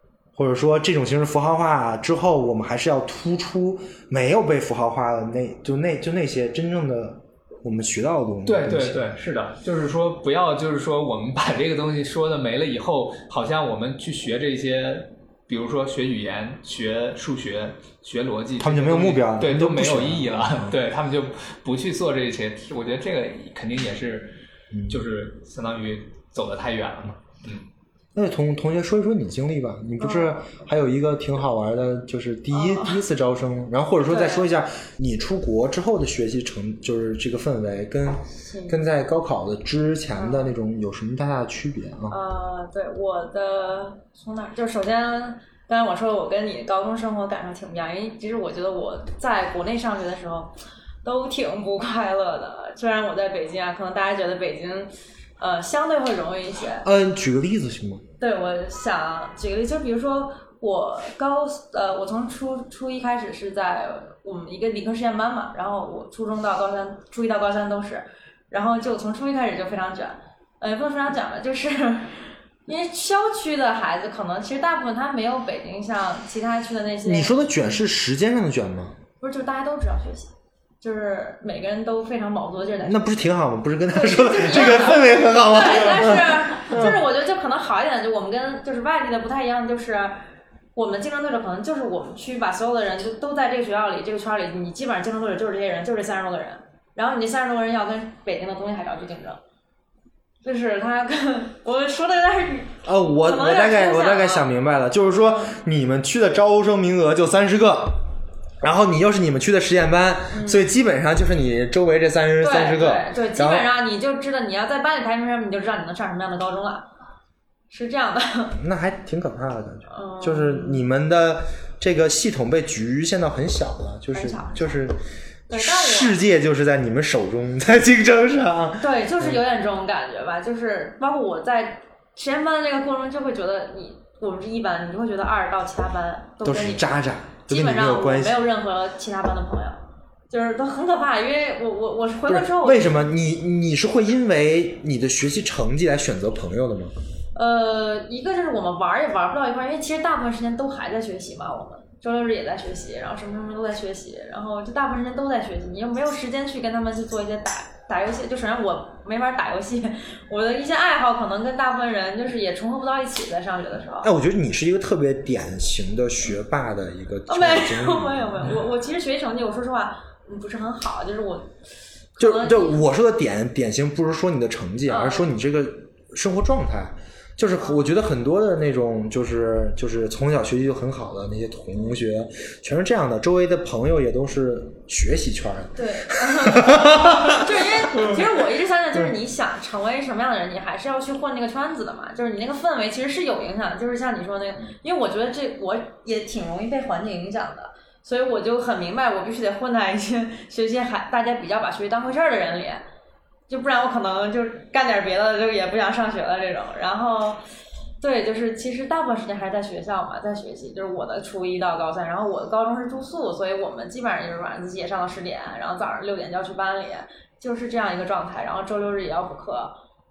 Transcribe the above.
或者说这种形式符号化之后，我们还是要突出没有被符号化的那就那就那些真正的我们学到的东西。对对对，是的，就是说不要就是说我们把这个东西说的没了以后，好像我们去学这些。比如说学语言、学数学、学逻辑，他们就这些没有东西目标了对，都都不没学有了意义了，对他们就不去做这些。我觉得这个肯定也是，嗯就是相当于走得太远 了嘛。那同同学说一说你经历吧，你不是还有一个挺好玩的，就是第一、 第一次招生，然后或者说再说一下你出国之后的学习成，就是这个氛围跟行跟在高考的之前的那种有什么太大的区别啊？呃，对，我的从哪儿？就首先，刚才我说我跟你高中生活感受挺不一样，因为其实我觉得我在国内上学的时候都挺不快乐的。虽然我在北京啊，可能大家觉得北京呃相对会容易一些。嗯，举个例子行吗？对，我想举个例，就比如说我高呃，我从初初一开始是在我们一个理科实验班嘛，然后我初中到高三，初一到高三都是，然后就从初一开始就非常卷，呃，也不能非常卷吧，就是 因为郊区的孩子可能其实大部分他没有北京像其他区的那些，你说的卷是时间上的卷吗？不是，就大家都知道学习。就是每个人都非常卯足了劲儿在学习那不是挺好吗？不是跟他说的这个氛围很好吗？对，但是就是我觉得就可能好一点，就我们跟就是外地的不太一样，就是我们竞争对手可能就是我们区把所有的人就都在这个学校里、这个圈里，你基本上竞争对手就是这些人，就是这三十多个人，然后你这三十多个人要跟北京的东西海潮去竞争。就是他跟我说的有点儿呃，我可能我有点大概抽我大象概啊想明白了，就是说你们区的招生名额就三十个，然后你又是你们去的实验班，所以基本上就是你周围这三十嗯对三十个，对对，基然后本上你就知道你要在班里排名上，你就知道你能上什么样的高中了，是这样的。那还挺可怕的感觉。嗯，就是你们的这个系统被局限到很小了，就是很小就是对但我世界就是在你们手中， 在竞争上。对，嗯就是有点这种感觉吧，就是包括我在实验班的这个过程中，就会觉得你我们是一班，你就会觉得二到其他班都都跟是你渣渣，都跟基你本没上有我关系没。有任何其他班的朋友，就是都很可怕，因为我我我不回国是之后，为什么你你是会因为你的学习成绩来选择朋友的吗？呃，一个就是我们玩儿也玩不到一块儿，因为其实大部分时间都还在学习嘛，我们周六日也在学习，然后什么什么都在学习，然后就大部分时间都在学习，你又没有时间去跟他们去做一些打 打游戏，就首先我没法打游戏，我的一些爱好可能跟大部分人就是也重合不到一起，在上学的时候。哎，我觉得你是一个特别典型的学霸的一个哦，成没长有经历 没有没有，我我其实学习成绩，我说实话嗯不是很好，就是我就可能是就你我说的典典型，不是说你的成绩，嗯而是说你这个生活状态。就是我觉得很多的那种，就是就是从小学习就很好的那些同学，全是这样的，周围的朋友也都是学习圈的。对，就是因为其实我一直相信，就是你想成为什么样的人，你还是要去混那个圈子的嘛。就是你那个氛围其实是有影响的，就是像你说那个，因为我觉得这我也挺容易被环境影响的，所以我就很明白，我必须得混在一些学习还大家比较把学习当回事儿的人里，就不然我可能就是干点别的，就也不想上学了这种。然后。对，就是其实大部分时间还是在学校嘛，在学习。就是我的初一到高三，然后我的高中是住宿，所以我们基本上就是晚自习也上到十点，然后早上六点就要去班里，就是这样一个状态。然后周六日也要补课，